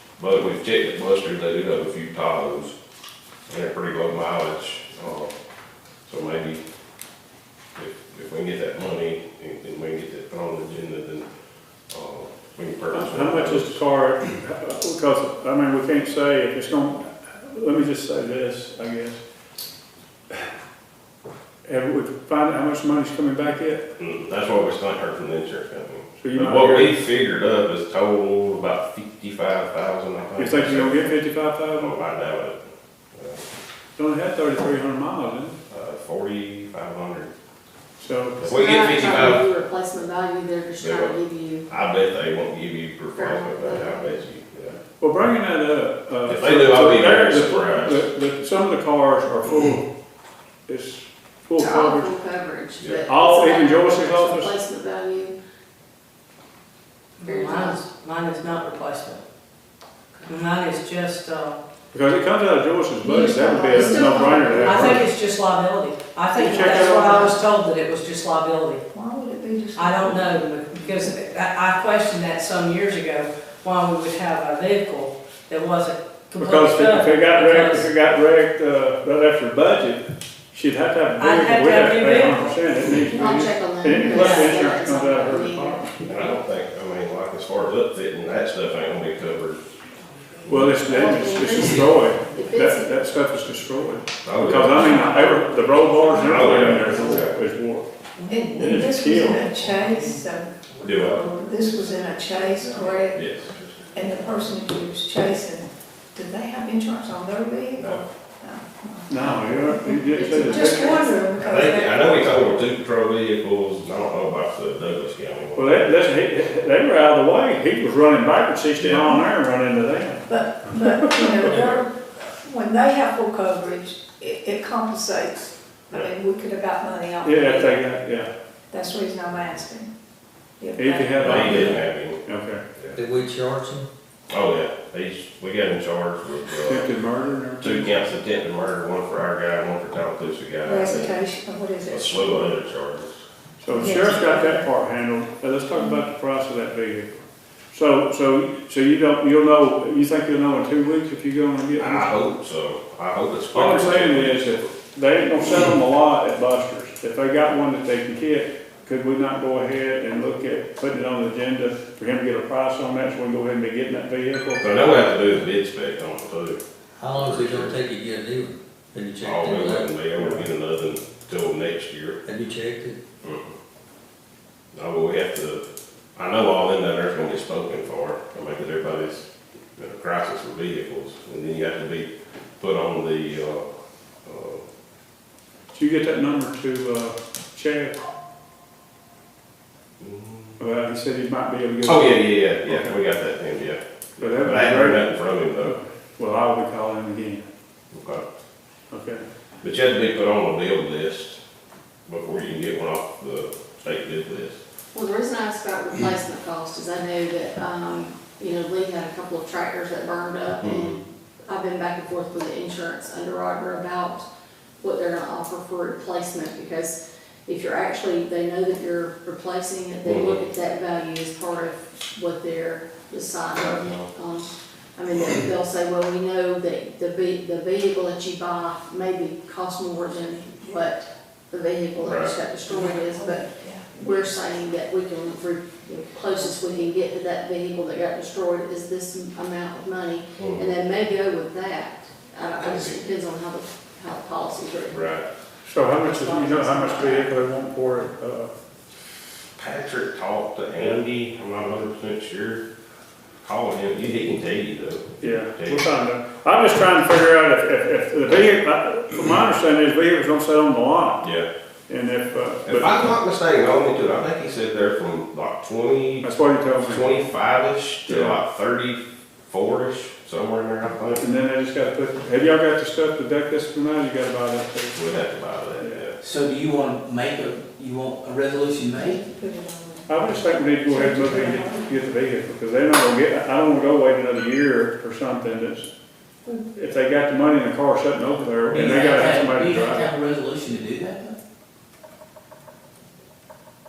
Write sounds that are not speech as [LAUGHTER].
But we've checked at Buster's, they do have a few Tahoes, and they're pretty low mileage, uh, so maybe if, if we can get that money, and then we can get that on the agenda, then, uh, we can purchase. one How of much those. is the car, because, I mean, we can't say if it's gonna, let me just say this, I guess. Have we found out how much money's coming back yet? Mm, That's what we sent her from the insurance company. So you But might What hear- we figured up is total about fifty-five thousand, I think. You think you're gonna get fifty-five I thousand? don't know, I doubt it. It only had thirty-three hundred miles, didn't it? Uh, forty-five hundred. So, If we get They're not trying fifty-five, to give you replacement value, they're just trying to give you, I bet they won't give you performance, but I bet you, yeah. well, bringing that up. uh, If they do, I'll be very so there- surprised. the- the- Some of the cars are full, it's full to all coverage. full coverage, Yeah. but. All, even Joyce's It's office? Replacement value. Very Mine is, mine is not replacement. Mine is just, uh, Because it comes out of Joyce's budget, that would be It's a still- no-brainer to I have. think it's just liability. I think You check that's that what I out? was told, that it was just liability. Why would it be just? I don't know, because I, I questioned that some years ago, why we would have a vehicle that wasn't completely Because if covered. it got wrecked, if because it got wrecked, uh, right after budget, she'd have to have a I'd vehicle, have we'd to have have to a new pay vehicle. hundred percent, it needs to be. I'll And check on that. plus Yeah, insurance that's comes out of her something we- department. And I don't think, I mean, like, as far as upfitting, that stuff ain't gonna be covered. Well, it's damaged, it's destroyed, If that, it's, that stuff is destroyed. Oh, Because I mean, every, the roll bars and everything in there is war. And It is this was in killed. a chase, so. um, Do This was in a chase, I? correct? Yes. And the person who was chasing, did they have insurance on their vehicle? No. No, you're, you didn't say that. Just wondering, I think, I because know we told them two patrol vehicles, I don't know about the Douglas County one. Well, that, that's, he, they were out of the way, he was running backwards sixty mile an hour and running into them. that, but, but, you know, they're, when they have full coverage, it, it compensates. I mean, we could have got money off. of Yeah, if it. they got, yeah, That's the reason I'm asking. If if you they- have. They didn't have any. Okay, Did we charge him? Oh, yeah, they, we got in charge with, attempted murder and uh, [LAUGHS] two everything. counts of attempted murder, one for our guy, one for Tallapoosa guy. Recitation, what is and A it? slew of other charges. So the Yes. sheriff's got that part handled, Now, let's talk about the price of that vehicle. So, so, so you don't, you'll know, you think you'll know in two weeks if you go and get I one? hope so. I hope it's. All I'm saying is, if they ain't gonna sell them a lot at Buster's, if they got one that they can get, could we not go ahead and look at putting it on the agenda for him to get a price on that, so we can go ahead and be getting that vehicle? But I know we have to do the bid spec on it too. How long is it gonna take you to get a new one? Have you checked All we it? wouldn't be able to get another until next year. Have you checked it? No, but we have to, I know all in there is gonna get spoken for. I mean, 'cause everybody's in a crisis with vehicles. And then you have to be put on the, uh, uh, Did you get that number to, uh, Chad? Well, he said he might be able to get. Mm-hmm. oh, yeah, yeah, yeah, yeah, we got that thing, yeah. But that would But I haven't be heard nothing from him great. though. Well, I will be calling him again, Okay. okay? But you have to be put on a bid list before you can get one off the state bid list. well, the reason I asked about replacement cost is I know that, um, you know, Lee had a couple of tractors that burned up and I've been back and forth with the insurance underwriter about what they're gonna offer for replacement because if you're actually, they know that you're replacing it, they look at that value as part of what they're deciding. Um, I mean, they- they'll say, well, we know that the ve- the vehicle that you buy maybe costs more than what the vehicle that just got destroyed is, but we're saying that we can, re- the closest we can get to that vehicle that got destroyed is this amount of money, Hmm. and they may go with that. I don't, it just depends on how the, how the policy's written. Right. So how much, is- you know, how much vehicle they want for it, uh, Patrick talked to Andy, I'm not hundred percent sure. Call him, he he can tell you though. yeah, we'll find out. I'm just trying to figure out if, if, if the vehicle, I- from my understanding, is vehicle's gonna sit on the lot, Yeah, and if, uh, if but I'm not mistaken, hold me to it, I think he said there from like twenty, that's what he tells me. twenty-five-ish to Yeah. like thirty-four-ish, somewhere in there, I think. And then they just gotta put, have y'all got the stuff to deck this from now, you gotta buy that too. We'd have to buy that, So do you want to make a, you want a resolution made? Put it on I would just think we need to go ahead and look and get, get the vehicle, because they're not gonna get, I don't wanna go wait another year for something that's, if they got the money in the car sitting over there, and they gotta have Do somebody you to drive. have to have a resolution to do that